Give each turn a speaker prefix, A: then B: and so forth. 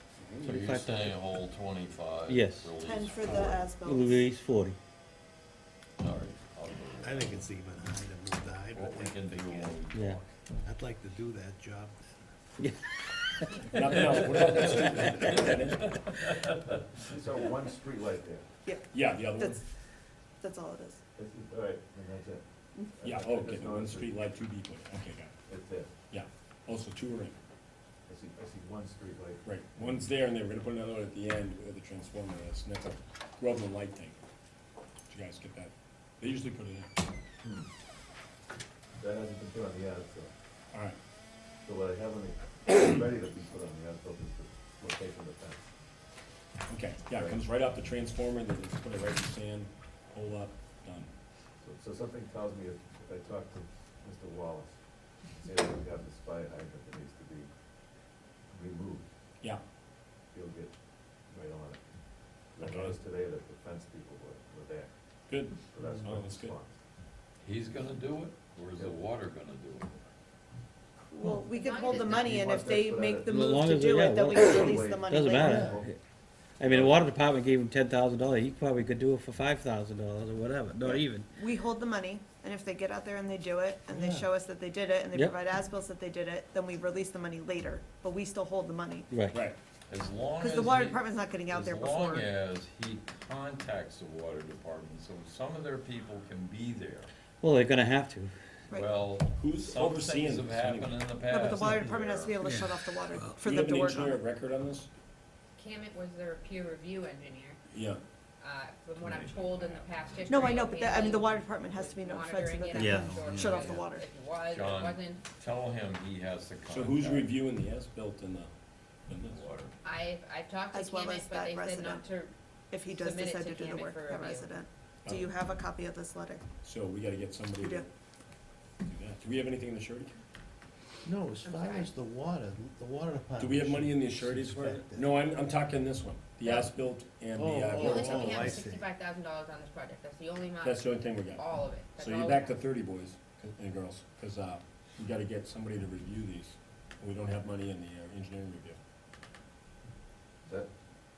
A: So you're
B: 25.
A: saying hold twenty-five?
B: Yes.
A: release
C: Ten for
A: four.
C: the as-built.
B: Release forty.
A: All right, I'll do it.
D: I think it's even high to move the high,
A: What we
D: but
A: can do when we
B: Yeah.
A: talk.
D: I'd like to do that job.
E: Nothing else, what about that street?
F: So one street light there.
C: Yep,
E: Yeah, the other one,
C: that's, that's all it is.
F: This is- All right, and that's it.
E: yeah,
F: That's-
E: oh,
F: that's
E: okay, the
F: not a
E: one street light, two people, okay, got it,
F: It's there.
E: yeah, also two are in,
F: I see, I see one street light.
E: right, one's there, and they were gonna put another one at the end where the transformer is, next to Groveland Light Tank. Did you guys get that? They usually put it in,
F: Hmm. That hasn't been put on the as-built.
E: all right,
F: So what I have on the, ready to be put on the as-built is the location of the fence.
E: okay, yeah, it comes right off the transformer, they just put it right in the sand, pull up, done.
F: So, so something tells me if, if I talk to Mr. Wallace, and say that we have this fire hydrant that needs to be removed,
E: Yeah,
F: he'll get right on it. I
E: Okay.
F: noticed today that the fence people were, were there,
E: good,
F: so that's my
E: Oh, that's good.
F: response.
A: He's gonna do it, or is the water gonna do it?
C: Well, we could hold the
F: He
C: money, and
F: wants
C: if
F: us
C: they
F: for that.
C: make the
B: As long
C: move to
B: as they-
C: do
B: yeah,
C: it, then we can release the money later.
B: Doesn't matter. I mean, the water department gave him ten thousand dollars, he probably could do it for five thousand dollars or whatever, not even.
C: We hold the money, and if they get out there and they do it, and they show us that they did it, and they
B: Yep.
C: provide as-bills that they did it, then we release the money later, but we still hold the money.
B: Right,
E: right,
A: As long as.
C: Because the water
A: he-
C: department's not getting out there before.
A: As long as he contacts the water department, so some of their people can be there.
B: well, they're gonna have to.
C: Right.
A: Well,
E: who's
A: some
E: overseeing
A: things
E: this
A: have
E: anyway?
A: happened in the past.
C: No, but the water department has to be able to
D: Yeah.
C: shut off the water for
E: Do you
C: them
E: have
C: to
E: an
C: work on
E: engineer
C: it.
E: of record on this?
G: Cammett was their peer review engineer,
E: Yeah,
G: uh, from what I'm told in the past history.
C: No, I know,
G: of
C: but that, I mean, the
G: Bailey
C: water department has to be notified so
G: monitoring
C: that
G: it
C: they
B: Yeah.
C: can
G: and
B: Yeah.
C: shut off the
G: if
C: water.
G: It was, it
A: John.
G: wasn't,
A: Tell him he has to contact.
E: so who's reviewing the as-built in the, in
A: the
E: this?
A: water.
G: I, I talked to
C: As well
G: Cammett,
C: as
G: but
C: that
G: they said not
C: resident.
G: to,
C: If he does
G: Submit it
C: decide
G: to
C: to do the
G: Cammett
C: work,
G: for
C: the
G: review.
C: resident. Do you have a copy of this letter?
E: So we gotta get somebody
C: We do.
E: to do that. Do we have anything in the surety?
D: No, as
G: I'm
D: far
G: sorry.
D: as the water, the water department.
E: Do we have money in the
D: should
E: sureties for it?
D: inspect
E: No, I'm, I'm talking this one, the as-built and the,
D: Oh,
G: we only
E: uh,
D: oh,
G: took
D: I
G: Cammett
D: see.
G: sixty-five thousand dollars on this project, that's the only amount,
E: that's the
G: of
E: only thing we got.
G: all of it. Oh, That's
E: So you're
G: all
E: back
G: we
E: to
G: got.
E: thirty boys and girls, cause, uh, we gotta get somebody to review these. We don't have money in the uh, engineering review.
F: That,